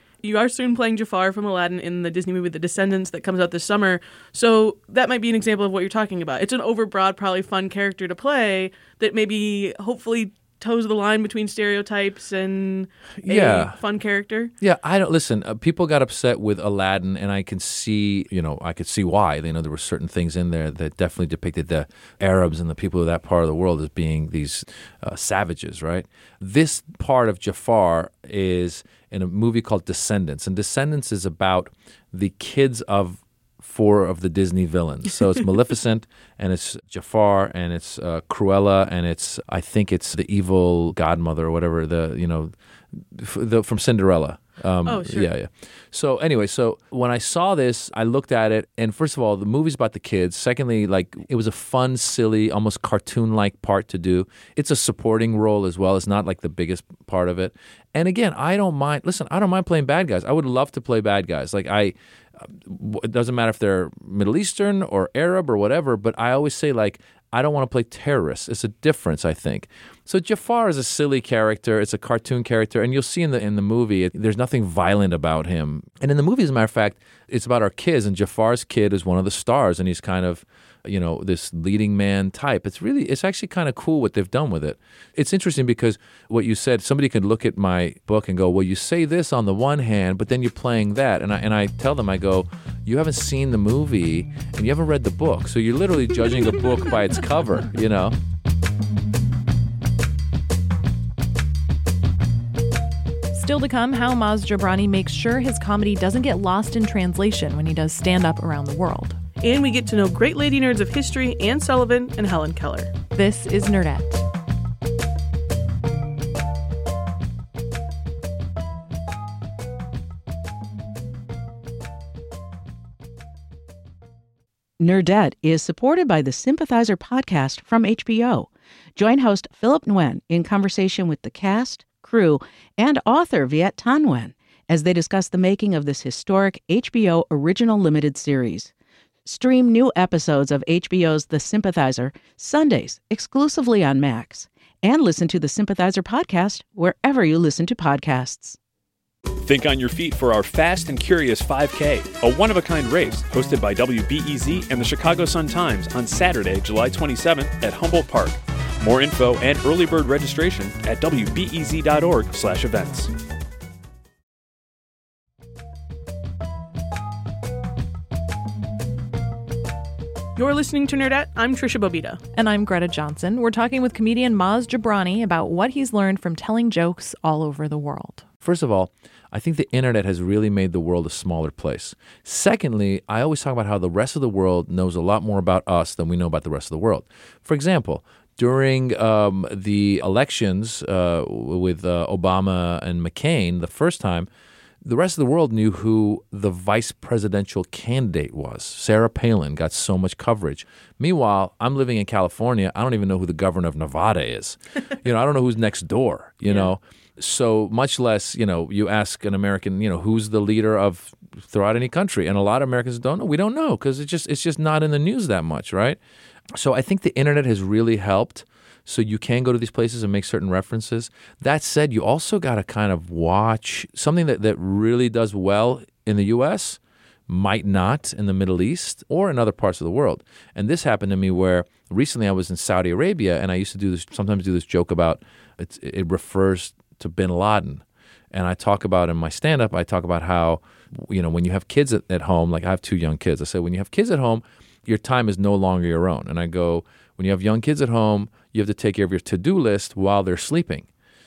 You are soon playing Jafar from Aladdin in the Disney movie The Descendants that comes out this summer. So that might be an example of what you're talking about. It's an overbroad, probably fun character to play that maybe hopefully toes the line between stereotypes and a Yeah. fun character. Yeah, I don't listen. Uh, people got upset with Aladdin, and I can see, you know, I could see why. You know, there were certain things in there that definitely depicted the Arabs and the people of that part of the world as being these uh, savages, right? This part of Jafar is in a movie called Descendants, and Descendants is about the kids of four of the Disney villains. So it's Maleficent, and it's Jafar, and it's uh, Cruella, and it's I think it's the evil godmother or whatever the you know f- the, from Cinderella. Um, Oh, sure. Yeah, yeah. So anyway, so when I saw this, I looked at it, and first of all, the movie's about the kids. Secondly, like it was a fun, silly, almost cartoon-like part to do. It's a supporting role as well. It's not like the biggest part of it. And again, I don't mind. Listen, I don't mind playing bad guys. I would love to play bad guys. Like I, it doesn't matter if they're Middle Eastern or Arab or whatever, but I always say like I don't want to play terrorists. It's a difference, I think. So Jafar is a silly character. It's a cartoon character, and you'll see in the in the movie it, there's nothing violent about him. And in the movie, as a matter of fact, it's about our kids, and Jafar's kid is one of the stars, and he's kind of you know this leading man type. It's really it's actually kind of cool what they've done with it. It's interesting because what you said, somebody could look at my book and go, "Well, you say this on the one hand, but then you're playing that," and I and I tell them, I go, "You haven't seen the movie and you haven't read the book, so you're literally judging a book by its cover," you know. Still to come, how Maz Jobrani makes sure his comedy doesn't get lost in translation when he does stand up around the world. And we get to know great lady nerds of history, Anne Sullivan and Helen Keller. This is Nerdette. Nerdette is supported by the Sympathizer podcast from HBO. Join host Philip Nguyen in conversation with the cast, crew, and author Viet Thanh Nguyen as they discuss the making of this historic HBO original limited series. Stream new episodes of HBO's The Sympathizer Sundays exclusively on Max, and listen to the Sympathizer podcast wherever you listen to podcasts. Think on your feet for our Fast and Curious 5K, a one of a kind race hosted by WBEZ and the Chicago Sun Times on Saturday, July 27th at Humboldt Park. More info and early bird registration at wbez.org/events. You're listening to Nerdette. I'm Tricia Bobeda. And I'm Greta Johnson. We're talking with comedian Maz Jobrani about what he's learned from telling jokes all over the world. First of all, I think the internet has really made the world a smaller place. Secondly, I always talk about how the rest of the world knows a lot more about us than we know about the rest of the world. For example, during um, the elections uh, with uh, Obama and McCain the first time, the rest of the world knew who the vice presidential candidate was. Sarah Palin got so much coverage. Meanwhile, I'm living in California. I don't even know who the governor of Nevada is. you know, I don't know who's next door, you know. So much less, you know, you ask an American, you know, who's the leader of throughout any country, and a lot of Americans don't know. We don't know because it's just it's just not in the news that much, right? So I think the internet has really helped. So you can go to these places and make certain references. That said, you also got to kind of watch something that, that really does well in the U.S. might not in the Middle East or in other parts of the world. And this happened to me where recently I was in Saudi Arabia and I used to do this sometimes do this joke about it refers to Bin Laden, and I talk about in my stand up. I talk about how you know when you have kids at, at home, like I have two young kids. I say when you have kids at home, your time is no longer your own. And I go when you have young kids at home, you have to take care of your to do list while they're sleeping